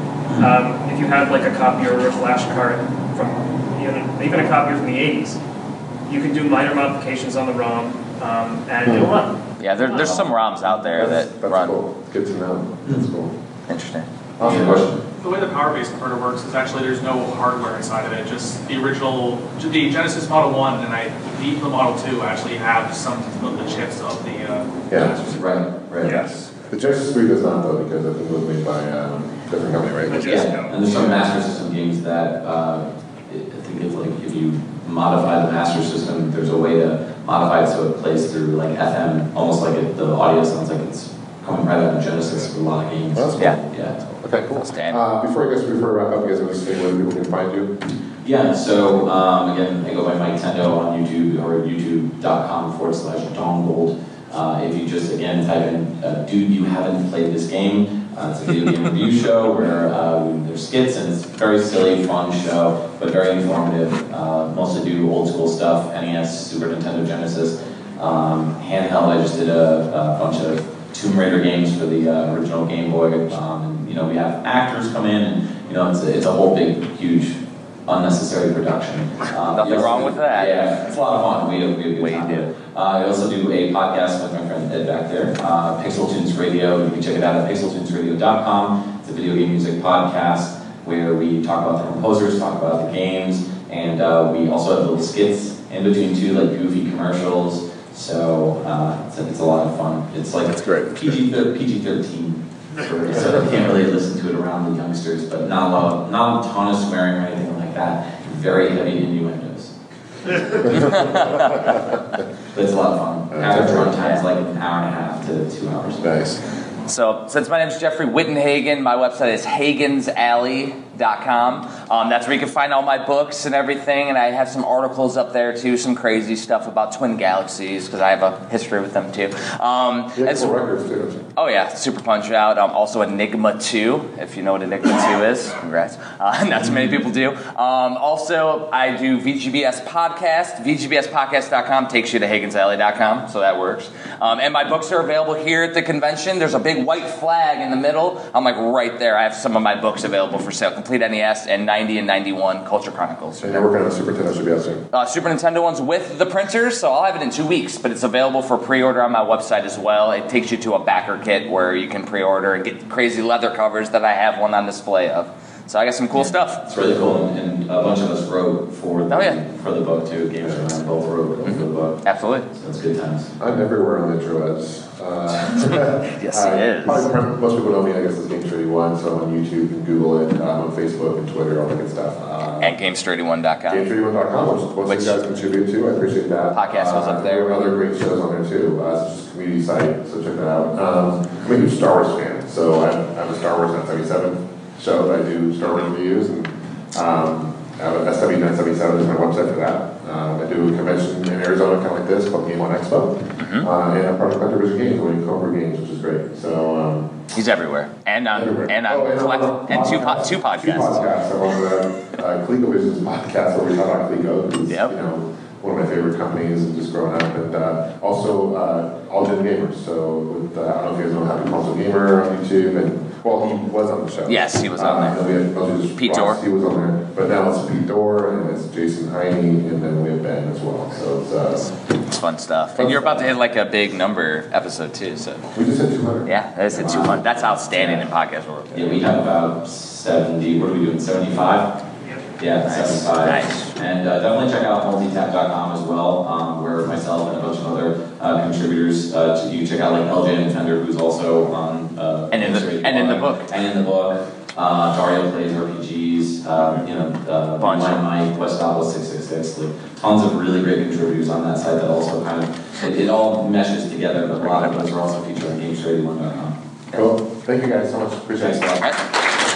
Um, if you have like a copier or a flash card from, you know, even a copier from the 80s, you can do minor modifications on the ROM, um, and it'll run. Yeah, there, there's some ROMs out there That's- that that's run. cool. Good to know. That's cool. Interesting. Awesome question. The way the power-based converter works is actually there's no hardware inside of it. Just the original, the Genesis Model One and I believe the Model Two actually have some of the chips of the. Uh, Yeah. Right, right. Yes. The Genesis 3 does not though, because I think it was made by um, a different company, right? Yeah, and there's some Master System games that, uh, I I think it's like if you modify the Master System, there's a way to modify it so it plays through like FM, almost like it, the audio sounds like it's coming right out of Genesis for a lot of games. Yeah. Yeah. Okay, cool. Uh, before I guess, before we wrap up, you guys want to say where people can find you? Yeah, so um, again, I go by Mike Tendo on YouTube or youtube.com forward slash dongold. Uh, if you just again type in, uh, dude, you haven't played this game, uh, it's a video game review show where uh, we- there's skits and it's a very silly, fun show, but very informative. Uh, mostly do old school stuff NES, Super Nintendo, Genesis. Um, handheld, I just did a, a bunch of Tomb Raider games for the uh, original Game Boy. Um, and, you know, we have actors come in, and you know, it's a, it's a whole big, huge unnecessary production. Um, Nothing we also wrong do- with that. Yeah, it's a lot of fun. We have, we have a good time. Do. Uh, I also do a podcast with my friend Ed back there, uh, Pixel Tunes Radio. You can check it out at pixeltunesradio.com. It's a video game music podcast where we talk about the composers, talk about the games, and uh, we also have little skits in between too, like goofy commercials. So uh, it's, a, it's a lot of fun. It's like That's great. PG, thir- PG-13 so I can't really listen to it around the youngsters, but not a lot, of- not a ton of swearing or anything like that. Very heavy innuendos. but it's a lot of fun. Average run time is like an hour and a half to two hours. Nice. So, since my name is Jeffrey Wittenhagen, my website is hagensalley.com. Um, that's where you can find all my books and everything, and I have some articles up there too, some crazy stuff about twin galaxies because I have a history with them too. Um, as- records too. Oh yeah, Super Punch Out. Um, also Enigma Two, if you know what Enigma Two is. Congrats. Uh, not too many people do. Um, also, I do VGBS podcast. VGBSpodcast.com takes you to HagensAlley.com, so that works. Um, and my books are available here at the convention. There's a big white flag in the middle. I'm like right there. I have some of my books available for sale: Complete NES and 90 and 91 Culture Chronicles. And you're working on a Super Nintendo, should be out soon. Uh, Super Nintendo one's with the printer, so I'll have it in two weeks, but it's available for pre order on my website as well. It takes you to a backer kit where you can pre order and get crazy leather covers that I have one on display of. So I got some cool stuff. It's really cool, and, and a bunch of us wrote for the, Oh, yeah. Mm-hmm. for the book too. Games around both wrote for the book. Absolutely. So it's good times. I'm everywhere on the interwebs. Uh, Yes, it uh, is. probably prim- most people know me, I guess, as Game31, so I'm on YouTube and Google it, I'm on Facebook and Twitter, all that good stuff. Uh, At games31.com. Game31.com, which is what you guys contribute to. I appreciate that. Podcast was up there. Uh, there were other great shows on there too. Uh, it's just a community site, so check that out. Um, I'm a huge Star Wars fan, so I'm, I'm a Star Wars N77 show that I do Star Wars reviews and um, I have a SW977 is my website for that. Um, I do a convention in Arizona, kind of like this, called Game One Expo. Mm-hmm. Uh, and a Project Contribution Games, winning Cobra Games, which is great. So, um, He's everywhere, and on and on Oh, and collect- on- and two po- two two podcasts. podcasts. I'm on the uh, ColecoVision's podcast where we talk about Coleco, who's, you know, one of my favorite companies and just growing up. And uh, also, uh, All Gen Gamers. So, with, uh, I don't know if you guys know Happy Console Gamer on YouTube. And, well, he was on the show. Yes, he was on Uh, there. then we had Brothers Pete Ross, Dorr. He was on there. But now it's Pete Dorr and it's Jason Heine and then we have Ben as well. So, it's, uh, It's fun stuff, and you're about to hit like a big number episode too. So we just hit 200. Yeah, that's hit 200. That's outstanding in podcast world. Yeah, we have about seventy, what are we doing, seventy-five? Yeah, Nice, seventy-five. And uh, definitely check out multitap.com as well, um, where myself and a bunch of other uh, contributors, uh, ch- you check out like LJ Nintendo, who's also on. uh, And in the- Pixar and in the blog, And in the book, uh, Dario plays RPGs, um, you know, uh, My Mike, West Alpha six six six, like tons of really great contributors on that site that also kind of, it- it all meshes together, but a lot of us are also featured on GameStraighty1.com. Cool. Thank you guys so much. Appreciate it. Thanks